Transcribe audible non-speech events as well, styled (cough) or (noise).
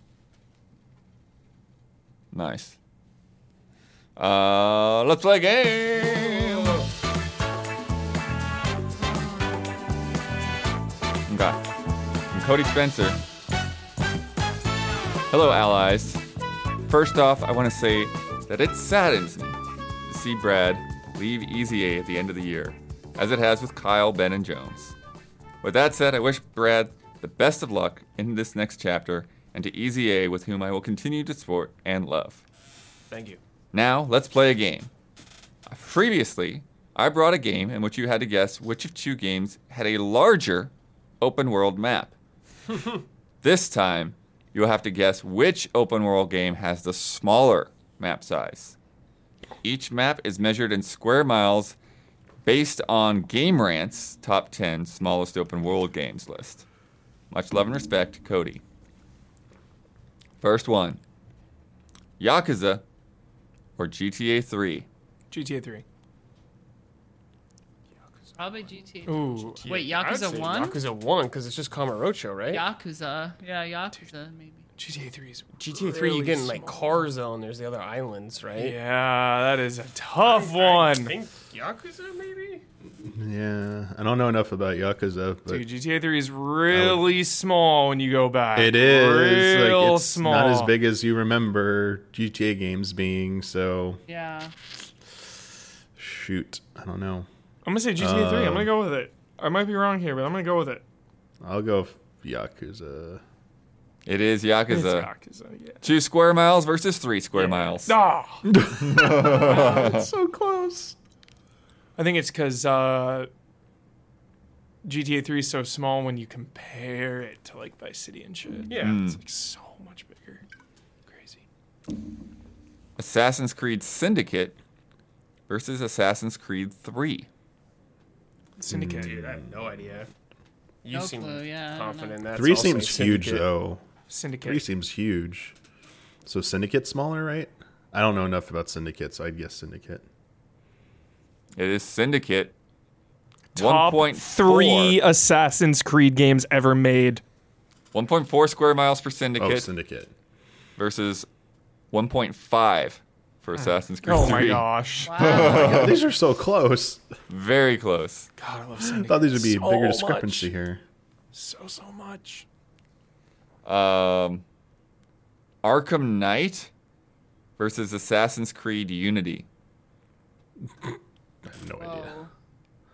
Nice. Uh, let's play a game. Okay. From Cody Spencer. Hello, allies. First off, I want to say that it saddens me to see Brad leave Easy A at the end of the year, as it has with Kyle, Ben, and Jones. With that said, I wish Brad the best of luck in this next chapter, and to Easy A, with whom I will continue to sport and love. Thank you. Now, let's play a game. Uh, Previously, I brought a game in which you had to guess which of two games had a larger open world (laughs) map. this time, you'll have to guess which open world game has the smaller map size. Each map is measured in square miles based on Game Rant's top 10 smallest open world games list. Much love and respect, Cody. First one Yakuza or GTA 3? GTA 3. Probably GTA. Ooh. Wait, I would Yakuza say one? Yakuza one, because it's just Kamurocho, right? Yakuza. Yeah, Yakuza maybe. GTA 3 is. GTA three, really you get in like small. Car Zone. There's the other islands, right? Yeah, that is a tough I one. think Yakuza maybe. Yeah, I don't know enough about Yakuza, but Dude, GTA 3 is really small when you go back. it is like, real it's small. not as big as you remember GTA games being. So Yeah. shoot, I don't know. I'm gonna say GTA 3. I'm Uh, gonna go with it. I might be wrong here, but I'm gonna go with it. I'll go f- Yakuza. It is uh, It's uh, Yakuza. Yakuza, yeah. Two square miles versus three square miles. Ah, That's so close. I think it's because uh, GTA 3 is so small when you compare it to like Vice City and shit. Mm. Yeah. It's like so much bigger. Crazy. Assassin's Creed Syndicate versus Assassin's Creed 3. Syndicate. Mm. Dude, I have no idea. You No seem clue, yeah, I don't confident know. in that. Three so I'll seems say huge Syndicate. though. Syndicate. Three seems huge. So Syndicate smaller, right? I don't know enough about Syndicate, so I'd guess Syndicate. It is Syndicate. Top 1.4 three Assassin's Creed games ever made. 1.4 square miles for Oh, Syndicate Syndicate. versus 1.5 for Assassin's Creed Oh 3. my gosh. Wow. Yeah, these are so close. (laughs) Very close. God, I love I Syndicate. thought these would be so a bigger discrepancy much. here. So, so much. Um, Arkham Knight versus Assassin's Creed Unity. I have no idea. Whoa.